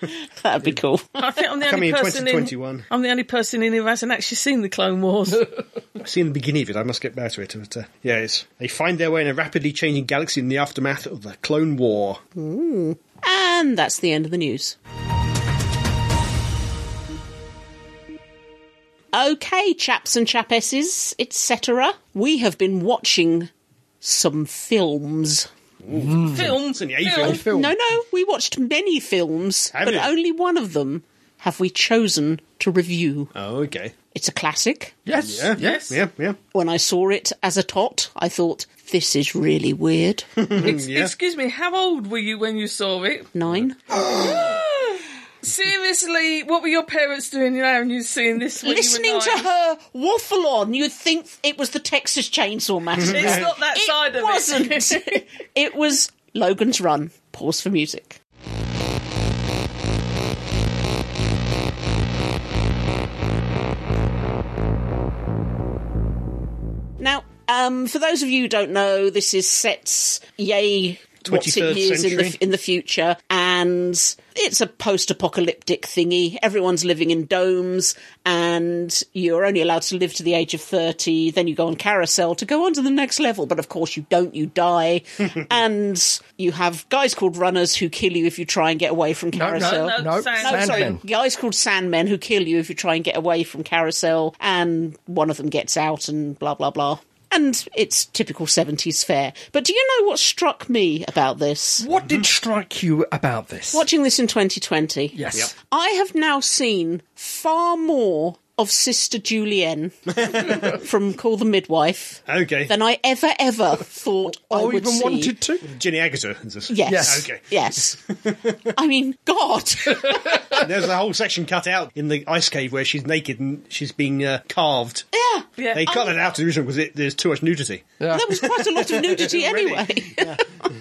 That'd be cool. I think I'm the Coming only in person 2021. I'm the only person in here who hasn't actually seen the Clone Wars. seen the beginning of it. I must get back to it. But, uh, yeah, it's, they find their way in a rapidly changing galaxy in the aftermath of the Clone War. And that's the end of the news. Okay, chaps and chapesses, etc. We have been watching some films. Oh. film, an A film. film. Film. No, no, we watched many films, Have but you? only one of them have we chosen to review. Oh, okay. It's a classic. Yes. Yeah, Yes. yeah, yeah. When I saw it as a tot, I thought, this is really weird. Ex- Mm, yeah. Excuse me, how old were you when you saw it? Nine. Seriously, what were your parents doing now and you seeing this? When you Listening were to nine? her waffle on, you'd think it was the Texas Chainsaw Massacre. It's not that side of wasn't. it. it was Logan's Run. Pause for music. Now, um, for those of you who don't know, this is sets yay. What's it 23rd years in the, century. in the future, and it's a post apocalyptic thingy. Everyone's living in domes, and you're only allowed to live to the age of 30. Then you go on carousel to go on to the next level, but of course, you don't, you die. and you have guys called runners who kill you if you try and get away from No, carousel. no, no. No, Sand- No, sorry, Sandman. guys called Sandmen who kill you if you try and get away from Carousel, and one of them gets out and blah, blah, blah. And it's typical 70s fare. But do you know what struck me about this? What did strike you about this? Watching this in 2020, Yes. I have now seen far more of Sister Julienne from Call the Midwife Okay. than I ever, ever thought I Or would Oh, even see. wanted to. Jenny Agutter. is this? Yes. Yes. Okay. Yes. I mean, God. There's a whole section cut out in the ice cave where she's naked and she's being uh, carved. yeah. Yeah. Oh, They cut it out originally because it, there's too much nudity. There was quite a lot of nudity Already. anyway.